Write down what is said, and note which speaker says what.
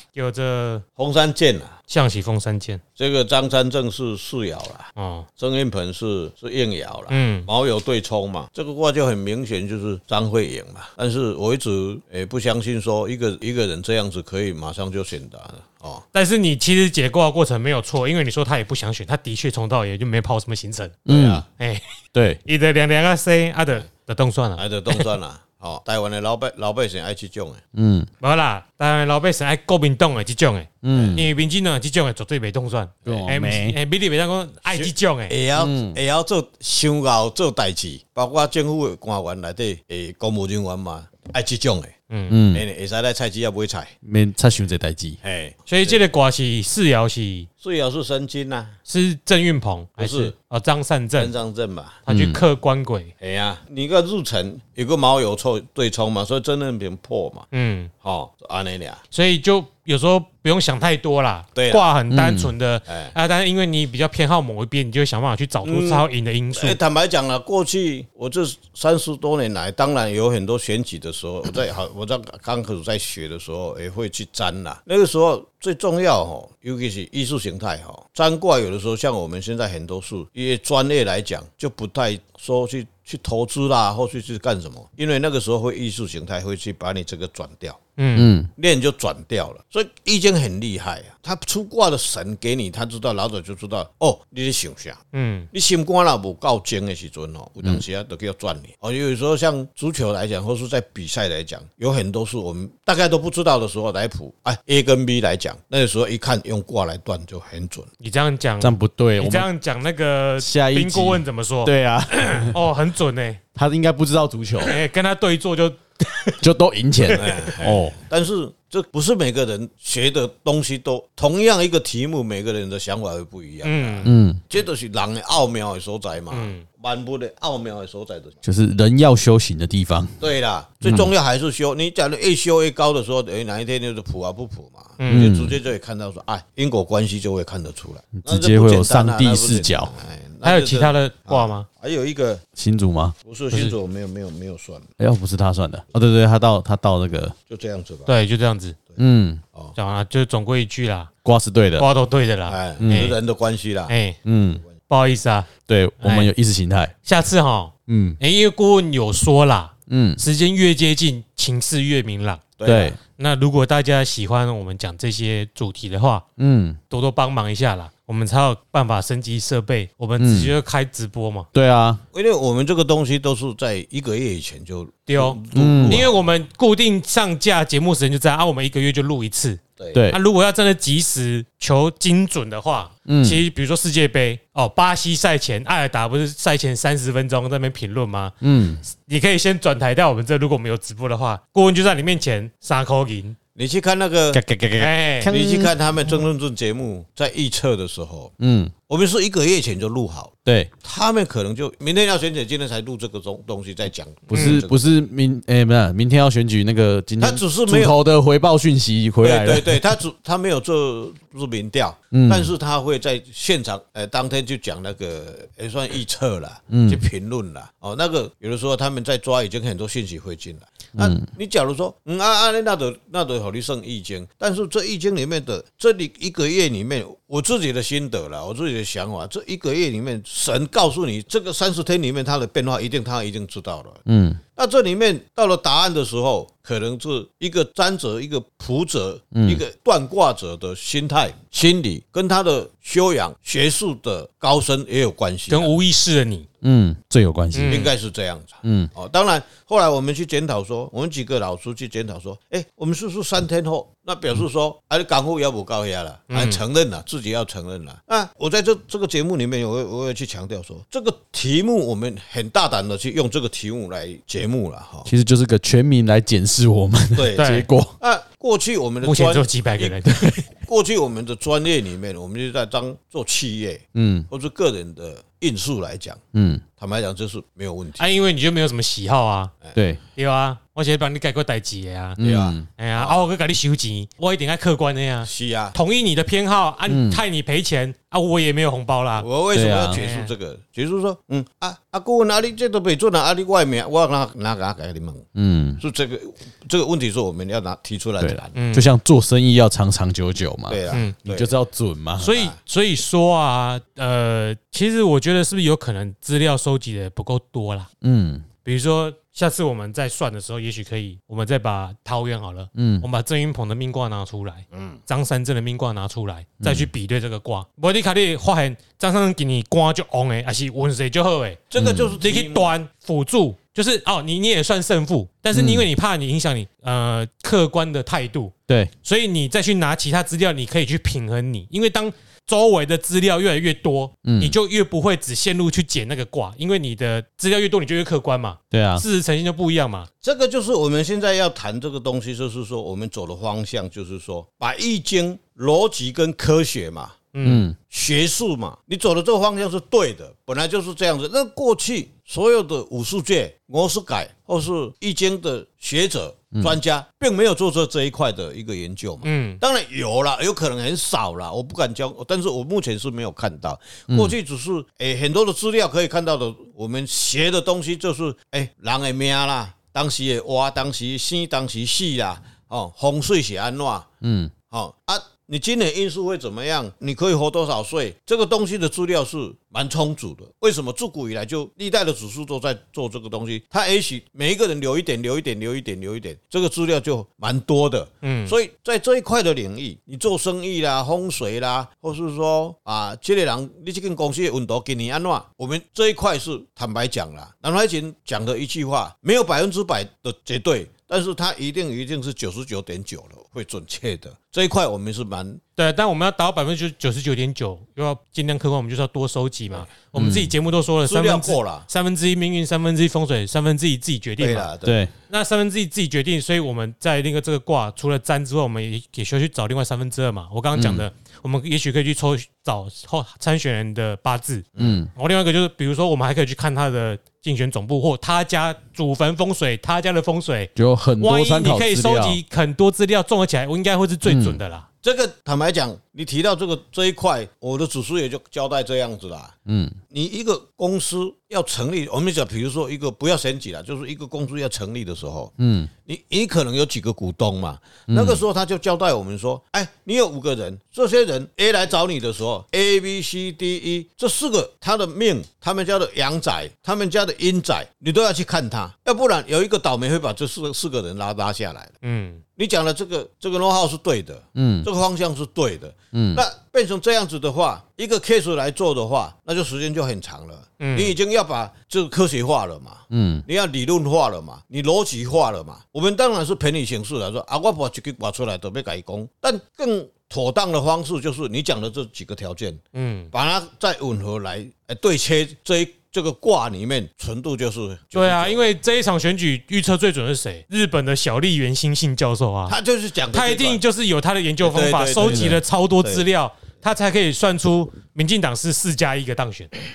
Speaker 1: 有这
Speaker 2: 红山剑啊。
Speaker 1: 象棋风三剑
Speaker 2: 这个张三正是四爻啦，
Speaker 1: 哦，
Speaker 2: 郑运鹏是是应爻啦，
Speaker 1: 嗯，
Speaker 2: 毛有对冲嘛，这个卦就很明显就是张会赢嘛。但是我一直也不相信说一个一个人这样子可以马上就选答的哦。
Speaker 1: 但是你其实解挂过程没有错，因为你说他也不想选，他的确从头到尾就没跑什么行程，
Speaker 3: 嗯，
Speaker 1: 哎，
Speaker 3: 对，
Speaker 1: 你的两两个 C 啊的的动算了，
Speaker 2: 还得动算啦， 哦，台湾的老百老百姓爱去种诶，
Speaker 3: 嗯
Speaker 1: 无啦，当然老百姓爱国民党的这种的，因
Speaker 3: 嗯，
Speaker 1: 为民进党的这种的绝对没动算，
Speaker 3: 对哦
Speaker 1: 哎
Speaker 3: 没
Speaker 1: 哎，比你别当讲爱这种的，
Speaker 2: 会晓会晓做想熬做代志，包括政府的官员内底诶，公务人员嘛爱去种诶，嗯，会使来菜市啊买菜，
Speaker 3: 免插想这代志。
Speaker 2: 嘿，
Speaker 1: 所以这个卦是四爻是
Speaker 2: 四爻是申金呐，
Speaker 1: 是郑运鹏还
Speaker 2: 不
Speaker 1: 是
Speaker 2: 是
Speaker 1: 哦张善
Speaker 2: 三
Speaker 1: 政？
Speaker 2: 张正嘛。
Speaker 1: 他去克官鬼，
Speaker 2: 哎呀、你个入城有个毛有错对冲嘛，所以真正平破嘛，
Speaker 1: 嗯，
Speaker 2: 哦，安尼俩，
Speaker 1: 所以就有时候不用想太多啦，
Speaker 2: 对啦
Speaker 1: 卦很单纯的
Speaker 2: 哎
Speaker 1: 啊，但是因为你比较偏好某一边，你就会想办法去找出超赢的因素
Speaker 2: 哎、。坦白讲了，过去我这三十多年来，当然有很多选举的时候，我在好，我在刚开始在学的时候，也会去占啦。那个时候最重要哦，尤其是艺术形态哈，占卦有的时候像我们现在很多术，因为专业来讲，就不太说去去投资啦，或是去干什么，因为那个时候会艺术形态会去把你这个转掉。
Speaker 1: 嗯
Speaker 2: 练就转掉了。所以易经很厉害啊，他出卦的神给你，他知道老早就知道哦，你在想啥。
Speaker 1: 嗯，
Speaker 2: 你心肝若无够精的时阵哦，有当时啊都叫转你。哦，有时候像足球来讲，或是在比赛来讲，有很多是我们大概都不知道的时候来谱。哎，A 跟 B 来讲，那个时候一看用卦来断就很准。
Speaker 1: 你这样讲
Speaker 3: 这，样不对。我
Speaker 1: 你这
Speaker 3: 们
Speaker 1: 样讲，那个
Speaker 3: 下一集
Speaker 1: 冰顾问怎么说？
Speaker 3: 对啊，
Speaker 1: 哦，很准呢。
Speaker 3: 他应该不知道足球，
Speaker 1: 哎，跟他对坐就
Speaker 3: 就都赢 钱哦。
Speaker 2: 但是这不是每个人学的东西都同样一个题目，每个人的想法会不一样。
Speaker 1: 嗯
Speaker 3: 嗯，
Speaker 2: 这都是人的奥妙的所在嘛
Speaker 1: 嗯，
Speaker 2: 万物的奥妙的所在就是。
Speaker 3: 就是人要修行的地方。
Speaker 2: 对啦，
Speaker 3: 嗯
Speaker 2: 最重要还是修。你假如越修越高的时候，等于哪一天就是普啊不普嘛，
Speaker 3: 嗯
Speaker 2: 你就直接就会看到说，哎，因果关系就会看得出来，那
Speaker 3: 嗯直
Speaker 2: 这
Speaker 3: 接
Speaker 2: 不
Speaker 3: 会有
Speaker 2: 简单
Speaker 3: 上
Speaker 2: 啊
Speaker 3: 帝
Speaker 2: 那不简
Speaker 3: 视角
Speaker 2: 单哎那
Speaker 1: 还有
Speaker 2: 就是
Speaker 1: 其他的卦吗？
Speaker 2: 还有一个
Speaker 3: 新竹吗？
Speaker 2: 不是星座，没有没有没有算，
Speaker 3: 哎呦，不是他算的哦，对对，他到他到那个，
Speaker 2: 就这样子吧。
Speaker 1: 对，就这样子
Speaker 3: 嗯，
Speaker 1: 讲啊，就总归一句啦，
Speaker 3: 瓜是对的，
Speaker 1: 话都对的
Speaker 3: 啊
Speaker 1: 啦。
Speaker 2: 哎，人人的关系啦，
Speaker 1: 哎，
Speaker 3: 嗯，
Speaker 1: 不好意思啊，
Speaker 3: 对我们有意识形态，
Speaker 1: 下次哈，
Speaker 3: 嗯
Speaker 1: 哎，因为顾问有说啦，
Speaker 3: 嗯，
Speaker 1: 时间越接近，情势越明朗。
Speaker 3: 对
Speaker 2: 啦，，
Speaker 1: 那如果大家喜欢我们讲这些主题的话，
Speaker 3: 嗯，
Speaker 1: 多多帮忙一下啦，我们才有办法升级设备。我们直接开直播嘛，
Speaker 3: 对啊，
Speaker 2: 因为我们这个东西都是在一个月以前就
Speaker 1: 对哦，
Speaker 3: 嗯
Speaker 1: 因为我们固定上架节目时间就这样啊，我们一个月就录一次。
Speaker 2: 对
Speaker 3: 对
Speaker 1: 那、，如果要真的及时求精准的话，
Speaker 3: 嗯
Speaker 1: 其实比如说世界杯哦，巴西赛前，艾尔达不是赛前三十分钟在那边评论吗？
Speaker 3: 嗯，
Speaker 1: 你可以先转台到我们这，如果我们有直播的话，顾问就在你面前杀扣赢，
Speaker 2: 你去看那个
Speaker 3: 嘎嘎嘎嘎，
Speaker 1: 哎，
Speaker 3: 锵
Speaker 2: 你去看他们争论论节目，在预测的时候，
Speaker 3: 嗯，
Speaker 2: 我们是一个月前就录好，
Speaker 3: 对，
Speaker 2: 他们可能就明天要选举，今天才录这个东东西再讲，
Speaker 3: 嗯
Speaker 2: 嗯
Speaker 3: 不是不
Speaker 2: 是，
Speaker 3: 是明哎，不是明天要选举那个，今天
Speaker 2: 他只是没有
Speaker 3: 猪头的回报讯息回来了嗯
Speaker 2: 对对，对，他只他没有做做民调，但是他会在现场，呃，当天就讲那个也算预测了，
Speaker 3: 嗯
Speaker 2: 去评论了，哦，那个有的时候他们在抓已经很多信息会进来，那你假如说，嗯啊啊，那得那得考虑剩易经，但是这易经里面的这里一个月里面，我自己的心得了，我自己的想法，这一个月里面，神告诉你这个三十天里面它的变化，一定他一定知道了。
Speaker 3: 嗯，
Speaker 2: 那这里面到了答案的时候，可能是一个占者、一个卜者、一个断卦者的心态、心理，跟他的修养、学术的高深也有关系啊、
Speaker 1: 跟无意识的你，
Speaker 3: 嗯，最有关系，
Speaker 2: 应该是这样子。嗯，哦，当然，后来我们去检讨说，我们几个老师去检讨说，哎，我们是不是三天后？那表示说，哎，港府要不高压了，哎，承认了，自己要承认了。那我在这这个节目里面，我会我也去强调说，这个题目我们很大胆的去用这个题目来节目了 哈。
Speaker 3: 其实就是个全民来检视我们
Speaker 2: 对
Speaker 3: 的
Speaker 1: 对
Speaker 3: 结果，
Speaker 2: 那啊过去我们的
Speaker 1: 目前
Speaker 2: 专
Speaker 1: 只有几百个人，
Speaker 2: 过去我们的专业里面，我们就在当做企业
Speaker 3: 嗯
Speaker 2: 或者个人的因素来讲，
Speaker 3: 嗯，
Speaker 2: 坦白讲这是没有问题，
Speaker 1: 啊，因为你就没有什么喜好啊，
Speaker 3: 对，
Speaker 1: 对啊，我先帮你改过代志的啊，
Speaker 2: 对吧？
Speaker 3: 嗯
Speaker 1: 哎呀，啊，我去给你收钱，我一定要客观的呀、
Speaker 2: 是啊，
Speaker 1: 同意你的偏好啊，
Speaker 3: 嗯
Speaker 1: 你害你赔钱啊，我也没有红包啦。
Speaker 2: 我为什么要解释这
Speaker 3: 哎
Speaker 2: 个？解释说，嗯啊啊，顾问啊，你这都北准啊，啊你外面我哪哪个给你们？
Speaker 3: 嗯，
Speaker 2: 是这个这个问题是我们要拿提出来
Speaker 3: 对
Speaker 2: 的
Speaker 3: 啦，，
Speaker 1: 嗯
Speaker 3: 就像做生意要长长久久嘛，
Speaker 2: 对啊，
Speaker 3: 你
Speaker 2: 对
Speaker 3: 就知道准嘛，
Speaker 1: 所以，所以说啊，呃，其实我觉得是不是有可能资料收集的不够多啦？
Speaker 3: 嗯
Speaker 1: 比如说，下次我们在算的时候，也许可以，我们再把桃园好了，
Speaker 3: 嗯
Speaker 1: 我们把郑云鹏的命卦拿出来，嗯，张三正的命卦拿出来，再去比对这个卦。我你看你发现张三正给你卦就红诶，还是温水就好诶，
Speaker 2: 这个就是
Speaker 1: 你可以短辅助，就是哦，你你也算胜负，但是你因为你怕你影响你呃客观的态度，
Speaker 3: 对，
Speaker 1: 所以你再去拿其他资料，你可以去平衡你，因为当周围的资料越来越多，
Speaker 2: 嗯
Speaker 1: 你
Speaker 3: 嗯
Speaker 1: 就越不会只陷入去解那个卦，因为你的资料越多，你就越客观嘛，
Speaker 3: 对
Speaker 2: 嗯
Speaker 3: 啊，
Speaker 1: 事实呈现就不一样嘛。
Speaker 2: 这个就是我们现在要谈这个东西，就是说我们走的方向，就是说把易经逻辑跟科学嘛，
Speaker 3: 嗯
Speaker 2: 学术嘛，你走的这个方向是对的，本来就是这样子。那过去所有的武术界、魔术改或是易经的学者、专家，并没有做这这一块的一个研究嘛。
Speaker 1: 嗯，
Speaker 2: 当然有啦，有可能很少啦，我不敢讲，但是我目前是没有看到。过去只是诶、很多的资料可以看到的，我们学的东西就是诶、人的命啦，当时的挖，当时生，当时死啦，哦，风水是安怎？
Speaker 3: 嗯
Speaker 2: 哦啊，你今年因素会怎么样？你可以活多少岁？这个东西的资料是蛮充足的。为什么自古以来就历代的指数都在做这个东西？它也许每一个人留一点，留一点，留一点，留一点，这个资料就蛮多的。嗯，所以在这一块的领域，你做生意啦、风水啦，或是说啊，这类人你这间公司的运度给你安怎？我们这一块是坦白讲啦，南怀瑾讲的一句话，没有百分之百的绝对。但是它一定一定是九十九点九了，会准确的这一块我们是蛮
Speaker 1: 对，但我们要达到百分之九十九点九，又要尽量客观，我们就是要多收集嘛。我们自己节目都说了，
Speaker 2: 嗯资
Speaker 1: 三
Speaker 2: 料
Speaker 1: 分之
Speaker 2: 过了，
Speaker 1: 三分之一命运，三分之一风水，三分之一自己决定
Speaker 2: 对
Speaker 1: 嘛。
Speaker 2: 了，对，
Speaker 3: 对，
Speaker 1: 那三分之一自己决定，所以我们在那个这个卦除了占之外，我们也也需要去找另外三分之二嘛。我刚刚讲
Speaker 3: 嗯
Speaker 1: 的，我们也许可以去抽找候参选人的八字，
Speaker 3: 嗯，
Speaker 1: 然后另外一个就是，比如说我们还可以去看他的竞选总部或他家祖坟风水，他家的风水。
Speaker 3: 就有很
Speaker 1: 万
Speaker 3: 多
Speaker 1: 一
Speaker 3: 参
Speaker 1: 你
Speaker 3: 考
Speaker 1: 可以
Speaker 3: 资
Speaker 1: 收
Speaker 3: 料。
Speaker 1: 集很多资料，综合起来，我应该会是最准的啦。
Speaker 2: 这个坦白讲，你提到这个这一块，我的主书也就交代这样子啦。
Speaker 3: 嗯，
Speaker 2: 你一个公司要成立，我们讲，比如说一个不要选举了，就是一个公司要成立的时候，
Speaker 3: 嗯，
Speaker 2: 你你可能有几个股东嘛，那个时候他就交代我们说，哎，你有五个人，这些人 A 来找你的时候，A、B、C、D、E 这四个他的命，他们家的阳宅，他们家的阴宅，你都要去看他，要不然有一个倒霉会把这四四个人拉拉下来的。
Speaker 1: 嗯，
Speaker 2: 你讲的这个这个 know how 是对的，
Speaker 3: 嗯，
Speaker 2: 这个方向是对的，
Speaker 3: 嗯，
Speaker 2: 那变成这样子的话，一个 case 来做的话，那就时间就很长了，嗯，你已经要把这个科学化了嘛，
Speaker 3: 嗯，
Speaker 2: 你要理论化了嘛，你逻辑化了嘛，我们当然是陪你行事来说啊，我把这个挖出来都被改工，但更妥当的方式就是你讲的这几个条件，
Speaker 1: 嗯，
Speaker 2: 把它再吻合来，哎，对切这一这个卦里面纯度就是，
Speaker 1: 对啊，因为这一场选举预测最准是谁？日本的小笠原新信教授啊，
Speaker 2: 他就是讲的
Speaker 1: 他
Speaker 2: 这
Speaker 1: 一定就是有他的研究方法，
Speaker 2: 对对对
Speaker 1: 收集了超多资料，他才可以算出民进党是四加一个当选，